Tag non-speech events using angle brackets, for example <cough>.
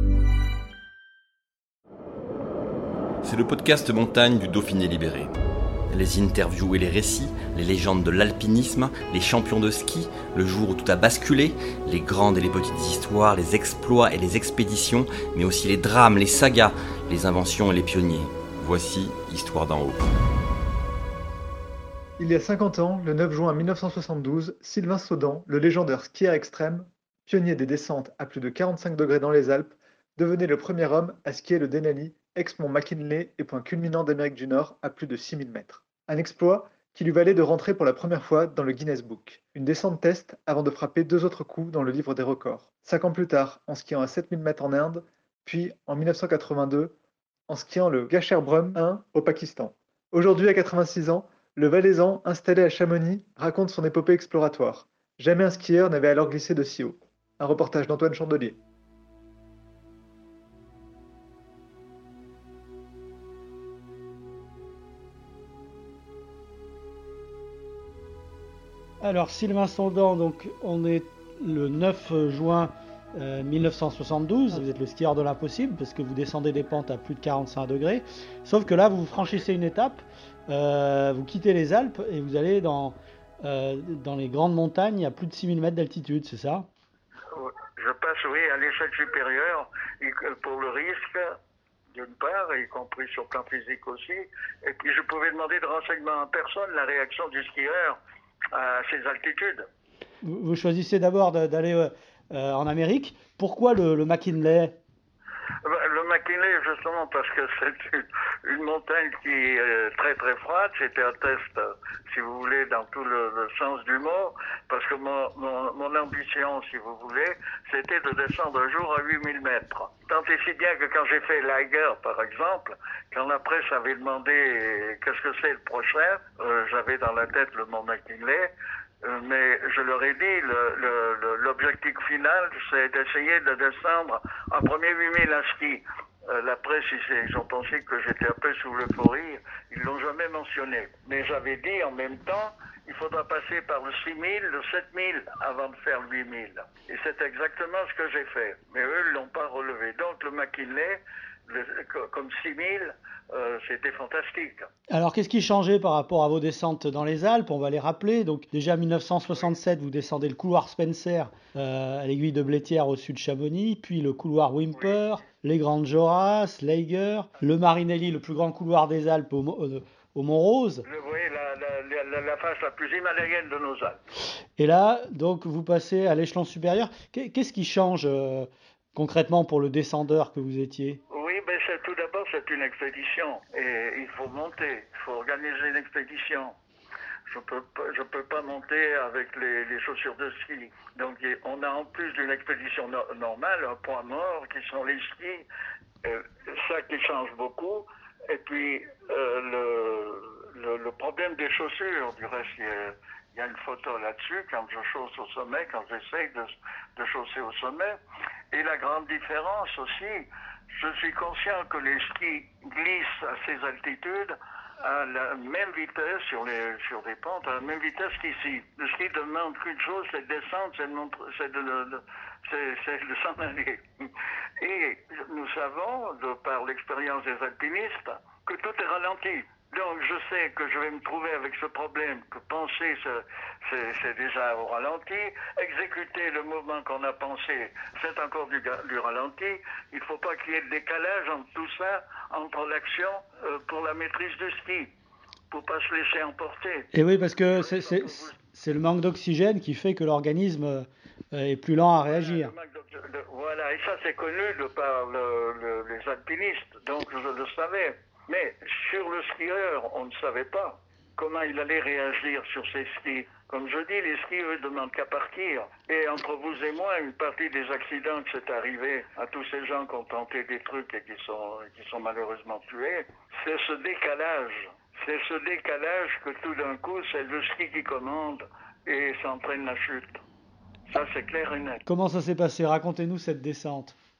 C'est le podcast montagne du Dauphiné libéré. Les interviews et les récits, les légendes de l'alpinisme, les champions de ski, le jour où tout a basculé, les grandes et les petites histoires, les exploits et les expéditions, mais aussi les drames, les sagas, les inventions et les pionniers. Voici Histoire d'en haut. Il y a 50 ans, le 9 juin 1972, Sylvain Saudan, le légendaire skieur extrême, pionnier des descentes à plus de 45 degrés dans les Alpes, devenait le premier homme à skier le Denali ex-mont McKinley et point culminant d'Amérique du Nord à plus de 6000 mètres. Un exploit qui lui valait de rentrer pour la première fois dans le Guinness Book. Une descente test avant de frapper deux autres coups dans le livre des records. Cinq ans plus tard, en skiant à 7000 mètres en Inde, puis en 1982, en skiant le Gasherbrum 1 au Pakistan. Aujourd'hui, à 86 ans, le Valaisan, installé à Chamonix, raconte son épopée exploratoire. Jamais un skieur n'avait alors glissé de si haut. Un reportage d'Antoine Chandelier. Alors Sylvain Sondan, donc on est le 9 juin 1972. Vous êtes le skieur de l'impossible parce que vous descendez des pentes à plus de 45 degrés. Sauf que là, vous franchissez une étape, euh, vous quittez les Alpes et vous allez dans, euh, dans les grandes montagnes à plus de 6000 mètres d'altitude, c'est ça? Je passe, oui, à l'échelle supérieure pour le risque d'une part, y compris sur plan physique aussi. Et puis je pouvais demander de renseignements à personne la réaction du skieur à ces altitudes. Vous, choisissez d'abord d'aller euh, en Amérique. Pourquoi le, le McKinley? Justement, parce que <laughs> c'est une, montagne qui est très très froide. C'était un test, si vous voulez, dans tout le, sens du mot. Parce que mon, ambition, si vous voulez, c'était de descendre un jour à 8000 mètres. Tant et si bien que quand j'ai fait Liger, par exemple, quand la presse avait demandé qu'est-ce que c'est le prochain, euh, j'avais dans la tête le mont McKinley. Euh, mais je leur ai dit, l'objectif final, c'est d'essayer de descendre en premier 8000 à ski. Euh, la presse, ils ont pensé que j'étais un peu sous l'euphorie, ils l'ont jamais mentionné. Mais j'avais dit en même temps, il faudra passer par le 6000, le 7000 avant de faire le 8000. Et c'est exactement ce que j'ai fait. Mais eux ne l'ont pas relevé. Donc le McKinley, comme 6000, euh, c'était fantastique. Alors, qu'est-ce qui changeait par rapport à vos descentes dans les Alpes? On va les rappeler. Donc, déjà 1967, vous descendez le couloir Spencer euh, à l'aiguille de Blétière au sud de Chamonix, puis le couloir Wimper, les Grandes Joras, Leiger, le Marinelli, le plus grand couloir des Alpes au, euh, Mont-Rose. Oui, la, la, face la plus himalayenne de nos Alpes. Et là, donc, vous passez à l'échelon supérieur. Qu'est-ce qui change concrètement pour le descendeur que vous étiez? Tout d'abord, c'est une expédition et il faut monter, il faut organiser une expédition. Je ne peux, peux pas monter avec les, les, chaussures de ski. Donc, on a en plus d'une expédition normale un point mort qui sont les skis. Euh, ça qui change beaucoup. Et puis, euh, le, le, problème des chaussures, du reste, il y a, une photo là-dessus quand je chausse au sommet, quand j'essaye de, de chausser au sommet. Et la grande différence aussi, je suis conscient que les skis glissent à ces altitudes à la même vitesse sur, les, sur des pentes, à la même vitesse qu'ici. Le ski demande qu'une chose, c'est de descendre, c'est de, de s'en aller. Et nous savons, de par l'expérience des alpinistes, que tout est ralenti. Donc je sais que je vais me trouver avec ce problème, que penser c'est déjà au ralenti, exécuter le mouvement qu'on a pensé c'est encore du, du, ralenti, il ne faut pas qu'il y ait de décalage entre tout ça, entre l'action euh, pour la maîtrise du ski, pour pas se laisser emporter. Et oui, parce que c'est le manque d'oxygène qui fait que l'organisme euh, est plus lent à réagir. Voilà, et ça c'est connu de par le, les alpinistes, donc je le savais. Mais sur le skieur, on ne savait pas comment il allait réagir sur ses skis. Comme je dis, les skis, eux, demandent qu'à partir. Et entre vous et moi, une partie des accidents qui s'est arrivé à tous ces gens qui ont tenté des trucs et qui sont, malheureusement tués, c'est ce décalage. C'est ce décalage que tout d'un coup, c'est le ski qui commande et s'entraîne la chute. Ça, c'est clair et net. Comment ça s'est passé? Racontez-nous cette descente.